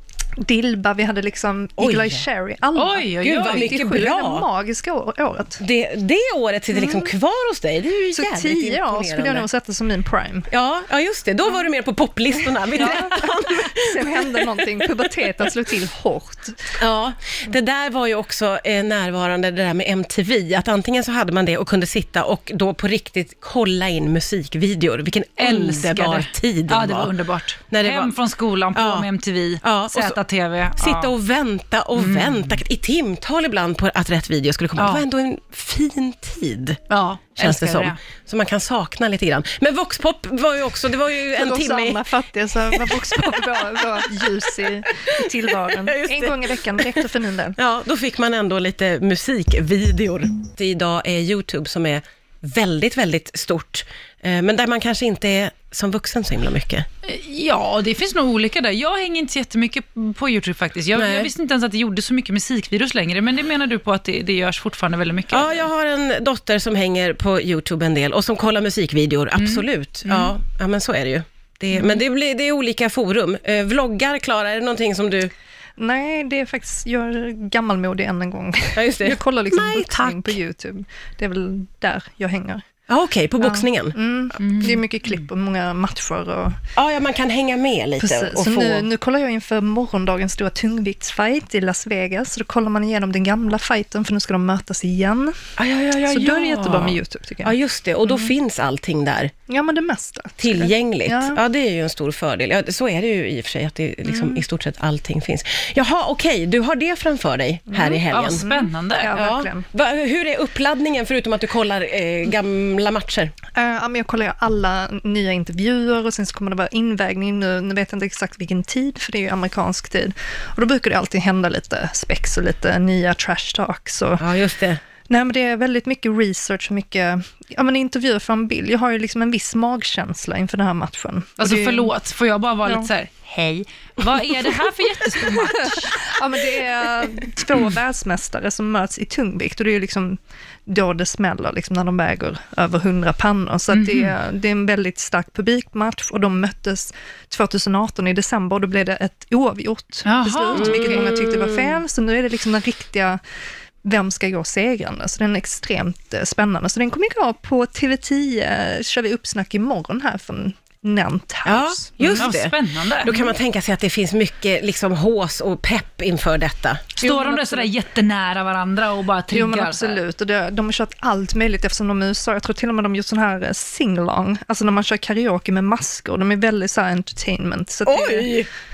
Dilba, vi hade liksom Eagle-Eye Cherry. Alla. Oj, oj, Gud, vad oj. mycket 97 är det bra. magiska år- året. Det, det året sitter liksom kvar hos dig. Det är ju Mm. Så jävligt tio år skulle jag imponerande. nog sätta som min prime. Ja, ja, just det. Då var du mer på poplistorna vid 13. Sen hände någonting, puberteten slog till hårt. Ja, det där var ju också eh, närvarande, det där med MTV, att antingen så hade man det och kunde sitta och då på riktigt kolla in musikvideor. Vilken Älskade. underbar tid Ja, det var underbart. När det Hem var- från skolan, på Ja. med MTV, Ja, och så- ZTV. Sitta ja. och vänta och vänta i timtal ibland på att rätt video skulle komma. Mm. Ja. Det var ändå en fin tid, Ja, känns det älskar som. Som man kan sakna lite grann. Men Voxpop var ju också, det var ju en För oss timme... i- andra fattiga så var Voxpop vår, vår ljus i i tillvaron. Ja, just det. En gång i veckan räckte för min del. Ja, då fick man ändå lite musikvideor. Idag är YouTube som är väldigt, väldigt stort, eh, men där man kanske inte är som vuxen så himla mycket. Ja, det finns nog olika där. Jag hänger inte så jättemycket på YouTube faktiskt. Jag, Nej. jag visste inte ens att det gjorde så mycket musikvideos längre, men det menar du på att det, det görs fortfarande väldigt mycket? Ja, jag har en dotter som hänger på YouTube en del och som kollar musikvideor, Mm. absolut. Ja, ja, men så är det ju. Det, Men det, blir, det är olika forum. Eh, vloggar, Klara, är det någonting som du... Nej, det är faktiskt, jag är gammalmodig än en gång. Ja, just det. Jag kollar liksom Nej, boxning tack. på YouTube. Det är väl där jag hänger. Ja, okej, på boxningen. Ja. Mm. Det är mycket klipp och många matcher. Och, ja, man kan hänga med lite precis. och Så få... nu, nu kollar jag inför morgondagens stora tungviktsfight i Las Vegas. Så då kollar man igenom den gamla fighten, för nu ska de mötas igen. Ja, ja, ja, ja, så då är det ja. jättebra med Mm. YouTube, tycker Ja, jag. just det. Och då finns allting där. Ja, men det mesta. tillgängligt. Ja. Ja. det är ju en stor fördel. Ja, så är det ju i och för sig, att det liksom i stort sett allting finns. Jaha, okej, du har det framför dig här i ja, helgen. vad Mm. spännande. Ja, verkligen. Va, hur är uppladdningen, förutom att du kollar eh, gamla matcher? Eh, Ja, men jag kollar ju alla nya intervjuer och sen så kommer det vara invägning nu. Nu vet jag inte exakt vilken tid, för det är ju amerikansk tid. Och då brukar det alltid hända lite spex och lite nya trash talks. Och Ja, just det. Nej, men det är väldigt mycket research och mycket ja, men intervjuer från Bill. Jag har ju liksom en viss magkänsla inför den här matchen. Och Alltså det är- förlåt, får jag bara vara Ja. lite så här, hej, vad är det här för jättestor match? Ja, men det är två världsmästare som möts i tungvikt och det är ju liksom då det smäller, liksom när de väger över 100 pannor. Så att det, är, det är en väldigt stark publikmatch och de möttes 2018 i december och då blev det ett oavgjort Jaha, beslut, vilket många tyckte var fel. Så nu är det liksom den riktiga vem ska gå segrande? Så den är extremt eh, spännande. Så den kommer gå på TV10, eh, kör vi uppsnack imorgon här från Nant Ja, House. just Vad det. spännande. Då kan man tänka sig att det finns mycket liksom, hås och pepp inför detta. Står de där sådär jättenära varandra och bara triggar? Jo men så här? absolut, och det, de har kört allt möjligt eftersom de är i USA. Jag tror till och med de har gjort sån här eh, singalong, alltså när man kör karaoke med maskor. De är väldigt så här entertainment, så att det, Oj!